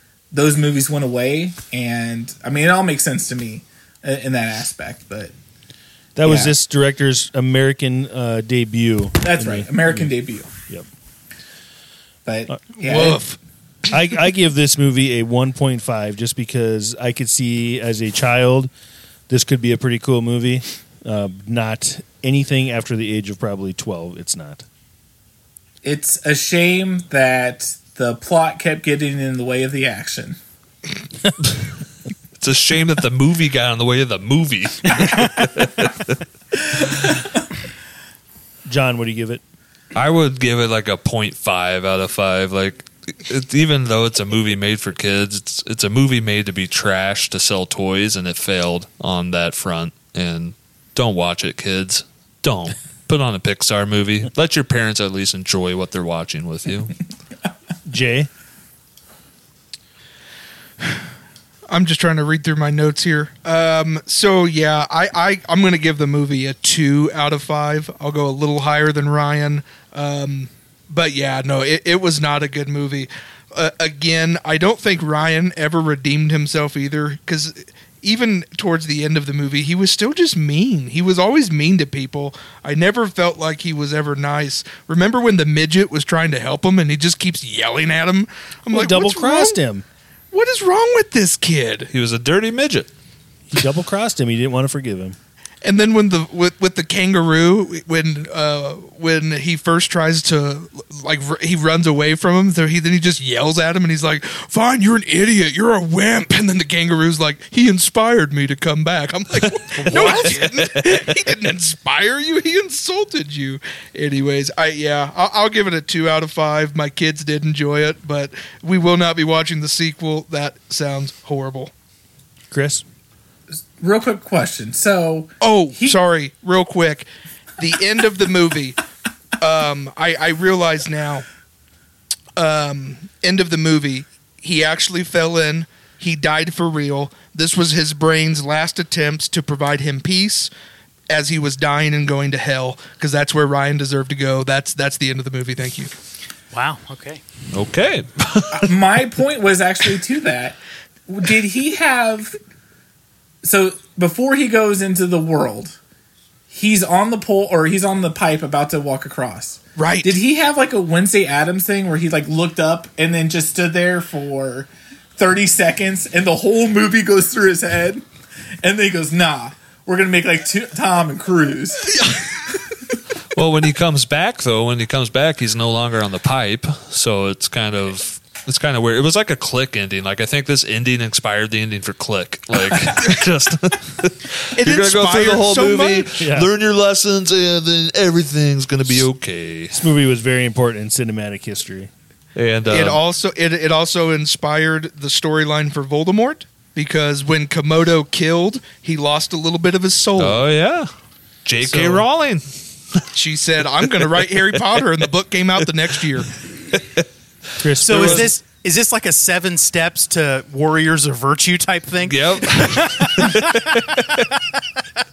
those movies went away. And I mean, it all makes sense to me i- in that aspect. But That was Yeah. this director's American uh, debut. that's I right, mean, American debut. Yep. But yeah, Woof. I, I give this movie a 1.5 just because I could see as a child this could be a pretty cool movie. Uh, not anything after the age of probably 12. It's not. It's a shame that the plot kept getting in the way of the action. It's a shame that the movie got in the way of the movie. John, what do you give it? I would give it like a 0.5 out of 5. Like, it, even though it's a movie made for kids, it's, it's a movie made to be trash to sell toys, and it failed on that front. And don't watch it, kids. Don't. Put on a Pixar movie. Let your parents at least enjoy what they're watching with you. Jay? I'm just trying to read through my notes here. Um, so yeah, I, I I'm going to give the movie a two out of five. I'll go a little higher than Ryan. Um, but yeah, no, it, it was not a good movie. Uh, again, I don't think Ryan ever redeemed himself either because even towards the end of the movie, he was still just mean. He was always mean to people. I never felt like he was ever nice. Remember when the midget was trying to help him and he just keeps yelling at him? I'm Well, like, double "What's wrong- crossed him. What is wrong with this kid? He was a dirty midget. He double crossed him. He didn't want to forgive him. And then when the with, with the kangaroo when uh, when he first tries to like r- he runs away from him, so he then he just yells at him and he's like, "Fine, you're an idiot, you're a wimp." And then the kangaroo's like, "He inspired me to come back." I'm like, "No, he didn't. he didn't inspire you. He insulted you." Anyways, I yeah, I'll, I'll give it a two out of five. My kids did enjoy it, but we will not be watching the sequel. That sounds horrible. Chris? Real quick question. So Oh, He- sorry, real quick. The end of the movie. Um, I, I realize now. Um, end of the movie. He actually fell in. He died for real. This was his brain's last attempts to provide him peace as he was dying and going to hell because that's where Ryan deserved to go. That's that's the end of the movie. Thank you. Wow. Okay. Okay. my point was actually to that. Did he have so before he goes into the world, he's on the pole or he's on the pipe about to walk across. Right. Did he have like a Wednesday Adams thing where he like looked up and then just stood there for 30 seconds and the whole movie goes through his head and then he goes, "Nah, we're going to make like two, Tom and Cruise." Well, when he comes back though, when he comes back, he's no longer on the pipe, so it's kind of it's kind of weird. It was like a click ending. Like I think this ending inspired the ending for Click. Like just It you're gonna go through the inspired whole so movie, much. Yeah. learn your lessons, and then everything's gonna be okay. This movie was very important in cinematic history. And it um, also it, it also inspired the storyline for Voldemort because when Komodo killed, he lost a little bit of his soul. oh yeah, J.K. So- Rowling. She said, "I'm going to write Harry Potter," and the book came out the next year. Chris, So there is was- this is this like a seven steps to warriors of virtue type thing? Yep.